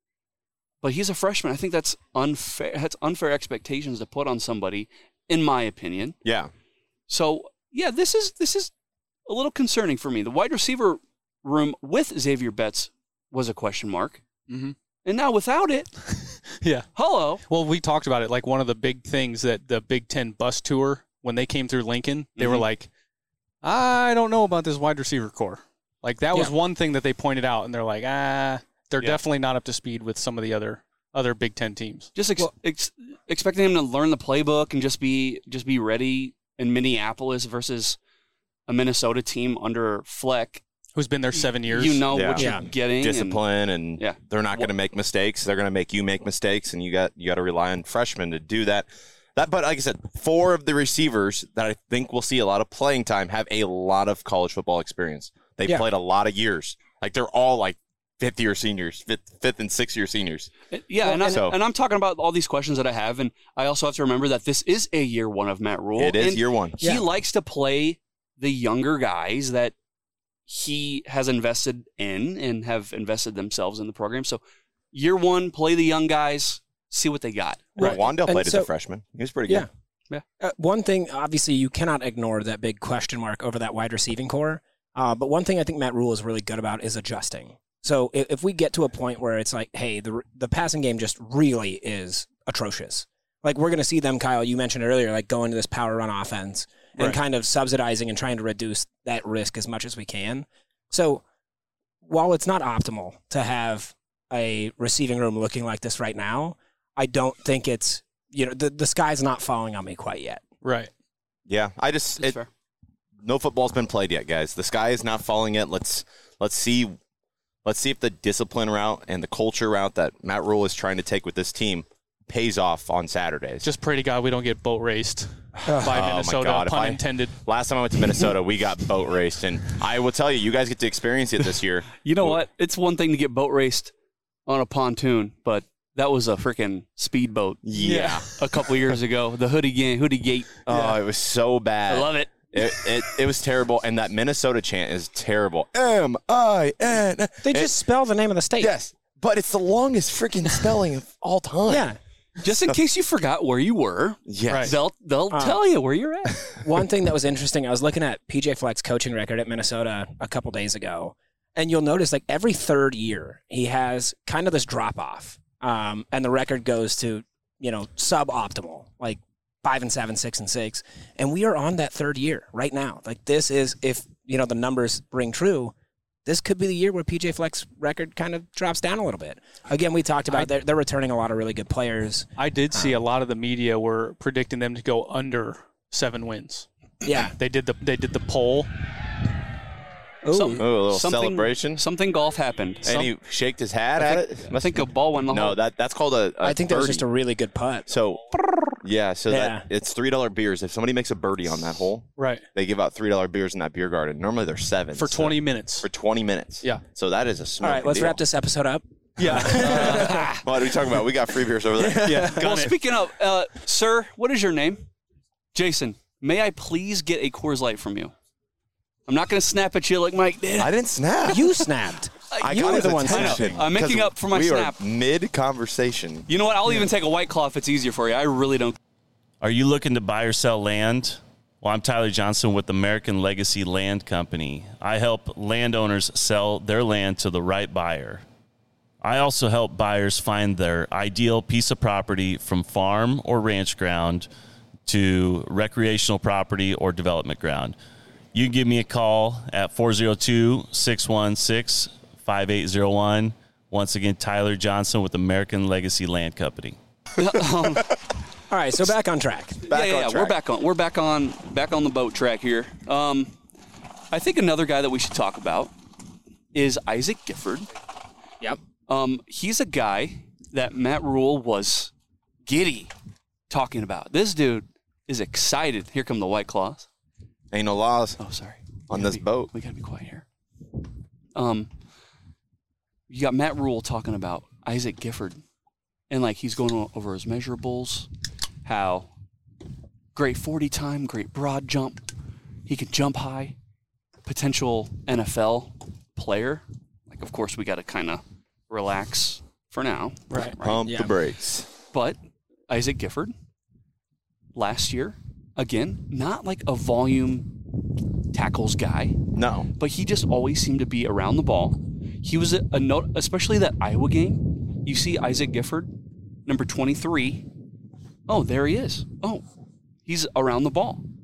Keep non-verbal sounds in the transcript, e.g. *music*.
but he's a freshman. I think that's unfair that's unfair expectations to put on somebody in my opinion. Yeah. So, yeah, this is this is a little concerning for me. The wide receiver room with Xavier Betts was a question mark. Mhm. And now without it, *laughs* Yeah. hello. Well, we talked about it. Like one of the big things that the Big Ten bus tour, when they came through Lincoln, they were Mhm. like, I don't know about this wide receiver core. Like that was one thing that they pointed out, and they're like, ah, they're Yeah. definitely not up to speed with some of the other other Big Ten teams. Just ex- ex- expecting him to learn the playbook and just be just be ready in Minneapolis versus a Minnesota team under Fleck. Who's been there seven years? You know Yeah. Oh, what you're Yeah. getting. and- Discipline and Yeah. they're not going to make mistakes. They're going to make you make mistakes, and you got you got to rely on freshmen to do that. That, but like I said, four of the receivers that I think will see a lot of playing time have a lot of college football experience. They Yeah. have played a lot of years. Like they're all like fifth year seniors, fifth, fifth and sixth year seniors. uh, Yeah, and, I, So- and I'm talking about all these questions that I have, and I also have to remember that this is a year one of Matt Rule. it is and year one. He likes to play the younger guys that he has invested in and have invested themselves in the program. So, year one, play the young guys, see what they got. Well, Wandell and played as so- a freshman. He was pretty Yeah. good. Uh, one thing, obviously, you cannot ignore that big question mark over that wide receiving core. Uh, but one thing I think Matt Rule is really good about is adjusting. So if, if we get to a point where it's like, hey, the the passing game just really is atrocious. Like we're going to see them, Kyle. You mentioned earlier, like going to this power run offense and Right. kind of subsidizing and trying to reduce that risk as much as we can. So while it's not optimal to have a receiving room looking like this right now, I don't think it's you know the the sky's not falling on me quite yet. Right. Yeah, I just That's it, fair. no football's been played yet, guys. The sky is not falling yet. Let's let's see let's see if the discipline route and the culture route that Matt Rule is trying to take with this team pays off on Saturdays. Just pray to God we don't get boat *sighs* raced by Oh my Minnesota. God, if pun I- intended. Last time I went to Minnesota, we got boat raced, and I will tell you, you guys get to experience it *laughs* this year. You know what? It's one thing to get boat raced on a pontoon, but that was a freaking speedboat Yeah, a couple *laughs* years ago. The hoodie gang, hoodie gate. oh, it was so bad. I love it. It, it it was terrible, and that Minnesota chant is terrible. M I N. They just spell the name of the state. yes, but it's the longest freaking spelling of all time. Yeah. Just in case you forgot where you were, Yes. Uh-huh. Right. they'll they'll Uh, tell you where you're at. One thing that was interesting, I was looking at PJ Fleck's coaching record at Minnesota a couple days ago, and you'll notice like every third year he has kind of this drop off, um, and the record goes to you know suboptimal, like five and seven, six and six, and we are on that third year right now. Like this is if you know the numbers ring true. This could be the year where PJ Fleck's record kind of drops down a little bit. Again, we talked about they're, they're returning a lot of really good players. I did see a lot of the media were predicting them to go under seven wins. Yeah. They did the they did the poll. Some- Ooh, a little something- celebration. Something golf happened. Some- and he shaked his hat I at think, it. I think a ball went in the no, hole. that that's called a. a I think that was just a birdie. really good putt. So yeah, so that it's three dollar beers. If somebody makes a birdie on that hole, Right. they give out three dollar beers in that beer garden. Normally they're seven For so- twenty minutes. for twenty minutes. Yeah. So that is a All smart. right, let's wrap this episode up. yeah. What are we talking about? We got free beers over *laughs* there. yeah. well, speaking of, uh, sir, what is your name? Jason. May I please get a Coors Light from you? I'm not going to snap at you like Mike did. I didn't snap. You snapped. I you got were his the one attention snapping. I'm making 'cause up for my we snap. Are mid conversation. you know what? I'll even take a White Claw if it's easier for you. I really don't. Are you looking to buy or sell land? Well, I'm Tyler Johnson with American Legacy Land Company. I help landowners sell their land to the right buyer. I also help buyers find their ideal piece of property from farm or ranch ground to recreational property or development ground. You can give me a call at 402 616 5801. Once again, Tyler Johnson with American Legacy Land Company. All right, so back on track. Back yeah, on yeah, track. we're back on we're back on back on the boat track here. Um, I think another guy that we should talk about is Isaac Gifford. Yep. Um, he's a guy that Matt Rule was giddy talking about. This dude is excited. Here come the white claws. Ain't no laws. Oh, sorry. On this boat. We gotta be quiet here. Um, you got Matt Rule talking about Isaac Gifford, and like he's going over his measurables, how great 40 time, great broad jump, he can jump high, potential NFL player. Like, of course, we got to kind of relax for now. Right. Pump the brakes. But Isaac Gifford, last year, again, not like a volume tackles guy. No. But he just always seemed to be around the ball. He was a, a note, especially that Iowa game. You see Isaac Gifford, number 23. Oh, there he is. Oh, he's around the ball.